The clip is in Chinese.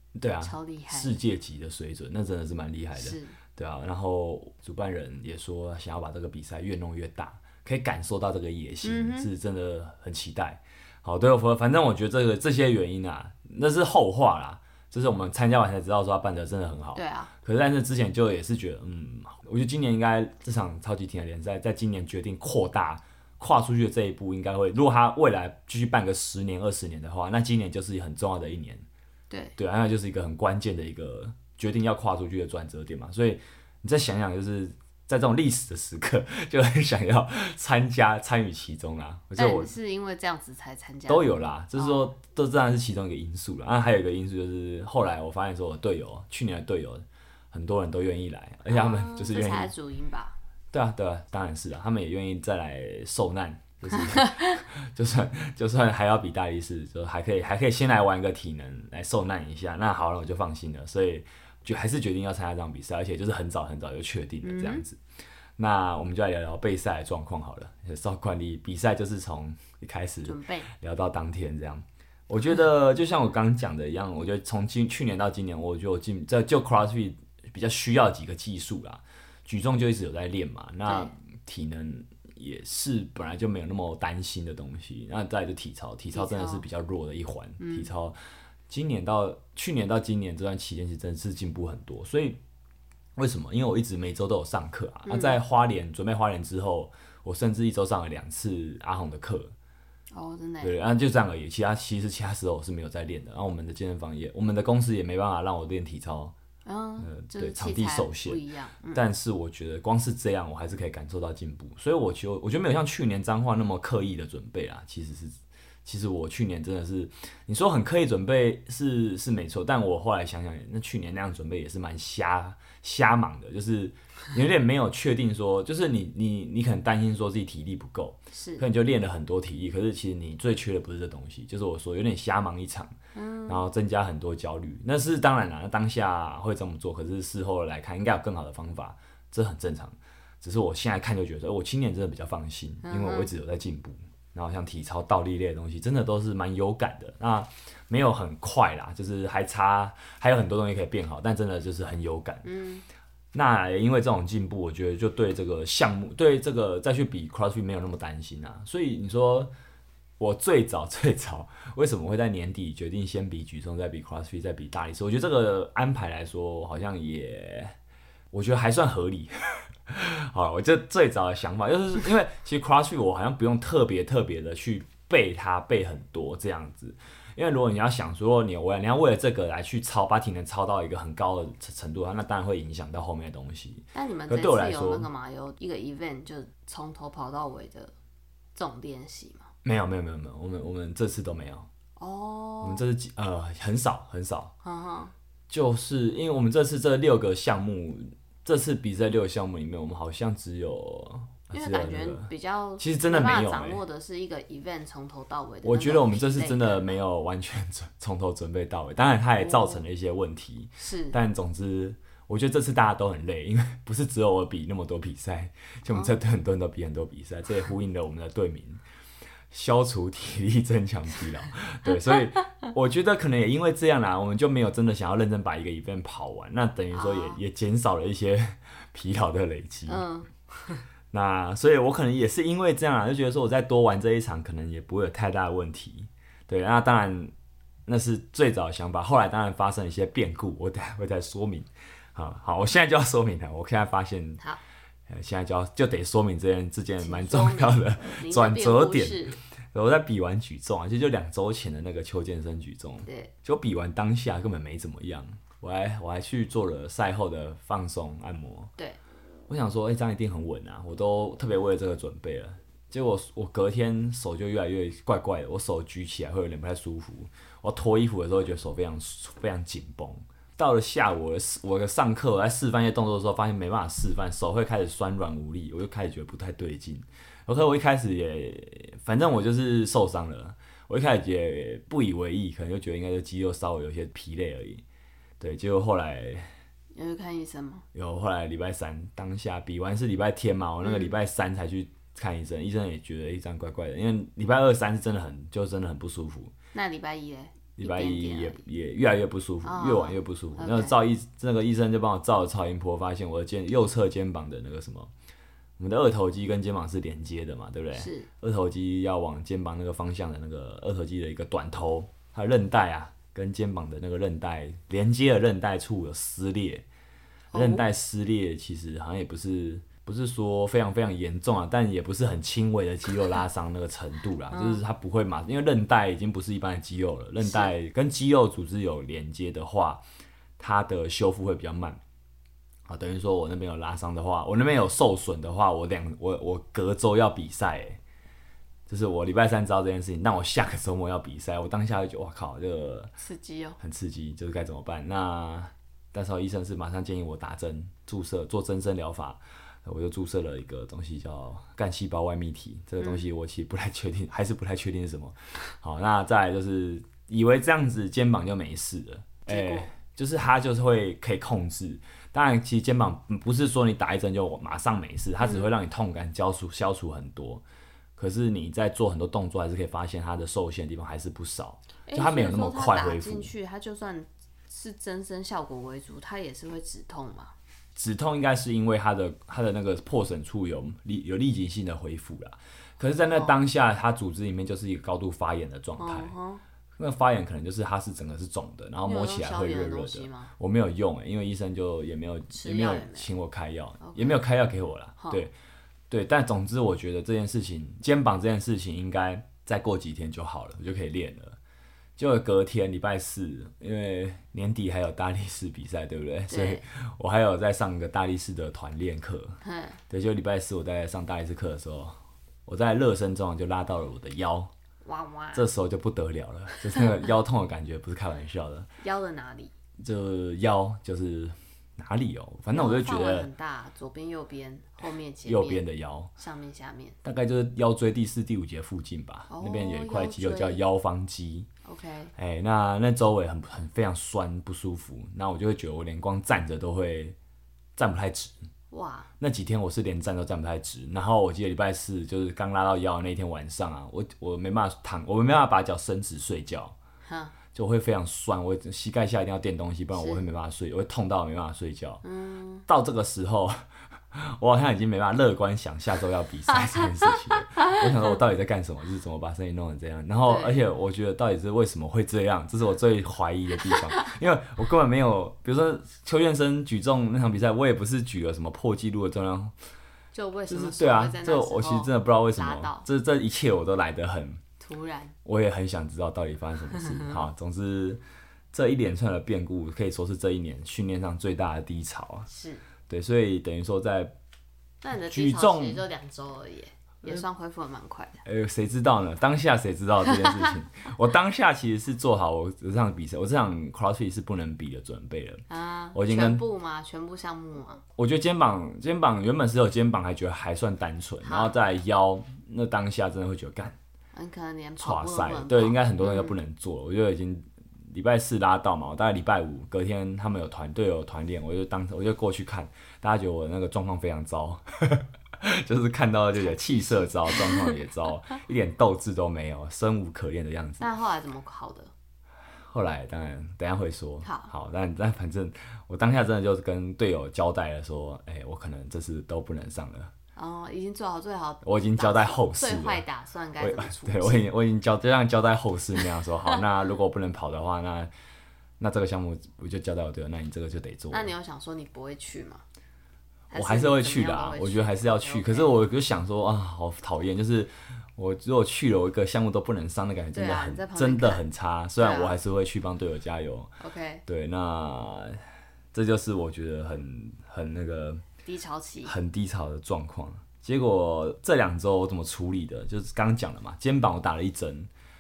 对啊，超厉害，世界级的水准，那真的是蛮厉害的，是对啊，然后主办人也说想要把这个比赛越弄越大，可以感受到这个野心，嗯是真的很期待。好，对，我反正我觉得这个这些原因啊，那是后话啦，就是我们参加完才知道说他办的真的很好，对啊，可是但是之前就也是觉得，嗯，我觉得今年应该这场超级体的联赛，在今年决定扩大跨出去的这一步，应该会，如果他未来继续办个十年、二十年的话，那今年就是很重要的一年，对，对啊，那就是一个很关键的一个决定要跨出去的转折点嘛。所以你再想想，就是在这种历史的时刻，就很想要参加参与其中啦。我觉得我但是因为这样子哦才参加，都有啦，就是说，这当然是其中一个因素啦。然后还有一个因素就是，后来我发现说，我队友去年的队友很多人都愿意来，而且他们 就是哦这愿意，才是主因吧？对啊，对啊，当然是啊，他们也愿意再来受难，就是 就算就算还要比大力士，就还可以还可以先来玩一个体能来受难一下，那好了我就放心了，所以就还是决定要参加这场比赛，而且就是很早很早就确定了这样子。嗯那我们就来聊聊备赛的状况好了。照惯例，比赛就是从一开始准备聊到当天这样。我觉得就像我刚刚讲的一样，我觉得从今去年到今年，我觉得我进在就 CrossFit 比较需要几个技术啦，举重就一直有在练嘛，那体能也是本来就没有那么担心的东西，那再来就体操，体操嗯真的是比较弱的一环，体操今年到去年到今年这段期间，其实真的是进步很多，所以为什么？因为我一直每周都有上课啊，那、在花莲准备花莲之后，我甚至一周上了两次阿红的课，哦，真的耶，对，然后就这样而已。其他其实其他时候我是没有在练的。然后我们的健身房也，我们的公司也没办法让我练体操，嗯，就呃对是场器地材受限不一样，嗯但是我觉得光是这样，我还是可以感受到进步。所以我觉得我觉得没有像去年彰化那么刻意的准备啦，其实是。其实我去年真的是，你说很刻意准备是是没错，但我后来想想，那去年那样准备也是蛮瞎瞎忙的，就是有点没有确定说，就是你你你可能担心说自己体力不够，是可能就练了很多体力，可是其实你最缺的不是这东西，就是我说有点瞎忙一场，然后增加很多焦虑。那是当然啦，那当下会这么做，可是事后来看应该有更好的方法，这很正常。只是我现在看就觉得，呃我今年真的比较放心，因为我一直有在进步。然后像体操、倒立类的东西，真的都是蛮有感的。那没有很快啦，就是还差还有很多东西可以变好，但真的就是很有感。嗯，那也因为这种进步，我觉得就对这个项目，对这个再去比 CrossFit 没有那么担心啊。所以你说我最早最早为什么会在年底决定先比举重，再比 CrossFit，再比大力士？我觉得这个安排来说，好像也我觉得还算合理。 好了，我这最早的想法就是因为其实 CrossFit 我好像不用特别特别的去背它背很多这样子，因为如果你要想说你我你要为了这个来去操，把体能操到一个很高的程度的话，那当然会影响到后面的东西。但你们可这对我来次有说那个嘛？有一个 event 就从头跑到尾的重练习嘛？没有没有没有没有，我们我们这次都没有，我哦，们这次几呃很少很少，哈哈，就是因为我们这次这六个项目，这次比赛六个项目里面，我们好像只有啊因为只有感那觉个。比较其实真的没办没有法掌欸握的是一个 event 从头到尾的。我觉得我们这次真的的没有完全准从头准备到尾，当然它也造成了一些问题，是但总之。我觉得这次大家都很累，因为不是只有我比那么多比赛，就我们这哦队很多人都比很多比赛，这也呼应了我们的队名“消除体力，增强疲劳”。对，所以我觉得可能也因为这样啦，我们就没有真的想要认真把一个 event 跑完，那等于说也、哦也减少了一些 疲劳的累积。嗯，那所以，我可能也是因为这样啊，就觉得说我再多玩这一场，可能也不会有太大的问题。对，那当然那是最早的想法，后来当然发生了一些变故，我等下会再说明。好好，我现在就要说明了，我现在发现，好，呃，现在就要就得说明这件这件蛮请重说明要的。 您的转辩折护点是我在比完举重啊，就就两周前的那个邱健身举重，对，就比完当下根本没怎么样，我还我还去做了赛后的放松按摩，对，我想说，哎、这样一定很稳啊！我都特别为了这个准备了。结果我隔天手就越来越怪怪的，我手举起来会有点不太舒服。我脱衣服的时候，觉得手非常非常紧绷。到了下午，我是我上课我在示范一些动作的时候，发现没办法示范，手会开始酸软无力，我就开始觉得不太对劲。然后我一开始也，反正我就是受伤了，我一开始也不以为意，可能就觉得应该就肌肉稍微有些疲累而已。对，结果后来有去看医生吗？有后来礼拜三当下比完是礼拜天嘛，我嗯那个礼拜三才去看医生，医生也觉得一张怪怪的，因为礼拜二三是真的很就真的很不舒服，那礼拜一嘞？礼拜一一点点也而已也越来越不舒服，哦越晚越不舒服。 OK 那个照医那个医生就帮我照了超音波，发现我的肩右侧肩膀的那个什么，我们的二头肌跟肩膀是连接的嘛，对不对？啊是二头肌要往肩膀那个方向的那个二头肌的一个短头，它的韧带啊跟肩膀的那个韧带连接的韧带处有撕裂，哦韧带撕裂其实好像也不是。不是说非常非常严重啊，但也不是很轻微的肌肉拉伤那个程度啦，就是它不会马，因为韧带已经不是一般的肌肉了，韧带跟肌肉组织有连接的话，它的修复会比较慢。啊，等于说我那边有拉伤的话，我那边有受损的话，我两我我隔周要比赛、欸，就是我礼拜三知道这件事情，但我下个周末要比赛，我当下就觉得哇靠，这个刺激哦。很刺激，就是该怎么办？那那时候医生是马上建议我打针注射做增生疗法，我就注射了一个东西叫干细胞外泌体，这个东嗯西我其实不太确定，还是不太确定是什么。好，那再来就是以为这样子肩膀就没事了，哎、结果就是它就是会可以控制。当然，其实肩膀不是说你打一针就马上没事，它只嗯会让你痛感消除消除很多。可是你在做很多动作，还是可以发现它的受限的地方还是不少，诶就它没有那么所以说它快恢打复进。去，它就算是增生效果为主，它也是会止痛嘛。止痛应该是因为它的它的那个破损处有立有立即性的恢复啦。可是，在那当下，它组织里面就是一个高度发炎的状态。嗯哼，那发炎可能就是它是整个是肿的，然后你有摸用起来消会炎热的热东的西。吗？我没有用、欸，因为医生就也没有吃也没有药也没请我开药 OK 也没有开药给我啦。好对对，但总之我觉得这件事情，肩膀这件事情应该再过几天就好了，我就可以练了。就隔天礼拜四，因为年底还有大力士比赛，对不对？所以对，我还有在上一个大力士的团练课。哼，对，就礼拜四我在上大力士课的时候，我在热身中就拉到了我的腰，哇哇，这时候就不得了了，就是那个 腰痛的感觉，不是开玩笑的。腰的哪里？就腰就是哪里哦，反正我就觉范围得很大，左边、右边、后面、前面、右边的腰，上面、下面。大概就是腰椎第四、第五节附近吧，哦那边有一块肌肉腰椎叫腰方肌。 OK，哎、那那周围很很非常酸不舒服，那我就会觉得我连光站着都会站不太直。哇，那几天我是连站都站不太直，然后我记得礼拜四就是刚拉到腰的那天晚上啊，我我没办法躺，我没办法把脚伸直睡觉，哼，就会非常酸，我膝盖下一定要垫东西，不然我是嗯会没办法睡，我会痛到没办法睡觉。到这个时候， 我好像已经没办法乐观想下周要比赛这件事情了。 我想说，我到底在干什么？就是怎么把身体弄成这样？然后，对而且我觉得到底是为什么会这样，这是我最怀疑的地方， 因为我根本没有，比如说邱院生举重那场比赛，我也不是举了什么破纪录的重量，就为什就么是对啊手会在，那这时我其实候真的不知道为什拉到么，这这一切我都来得很突然我也很想知道到底发生什么事。好，总之这一连串的变故可以说是这一年训练上最大的低潮啊。是，对，所以等于说在那你的举低潮重其实就两周而已，也算恢复的蛮快的。呃，谁知道呢？当下谁知道这件事情？我当下其实是做好我这场比赛，我这场 CrossFit 是不能比的准备了。啊，我已经跟全部吗？全部项目吗？我觉得肩膀肩膀原本是有肩膀，还觉得还算单纯，好然后再来腰，那当下真的会觉得干。很嗯可能连跑哇步都塞不，能对，跑应该很多人都不能做。我就已经礼拜四拉到嘛，我大概礼拜五隔天他们有团队有团练，我就当我就过去看，大家觉得我那个状况非常糟， 就是看到就觉得气色糟，状况也糟， 一点斗志都没有，生无可恋的样子。那后来怎么好的？后来当然等一下会说，好但但反正我当下真的就是跟队友交代了说，哎、我可能这次都不能上了，哦，已经做好最好我已经交代后事最了。坏打算该我怎 么处对置？我已经我已经交就像交代后事那样说，好， 那如果我不能跑的话，那那这个项目我就交代我队友，那你这个就得做。那你有想说你不会去吗？我还是会去的的啊，我觉得还是要去。 OK，OK 可是我就想说啊，好讨厌，就是我如果去了，我一个项目都不能上，那感觉真对的啊很你在旁边真的看很差。虽然对啊我还是会去帮队友加油， OK 对，那这就是我觉得很很那个低潮期很低潮的状况。结果这两周我怎么处理的？就是刚刚讲了嘛，肩膀我打了一针，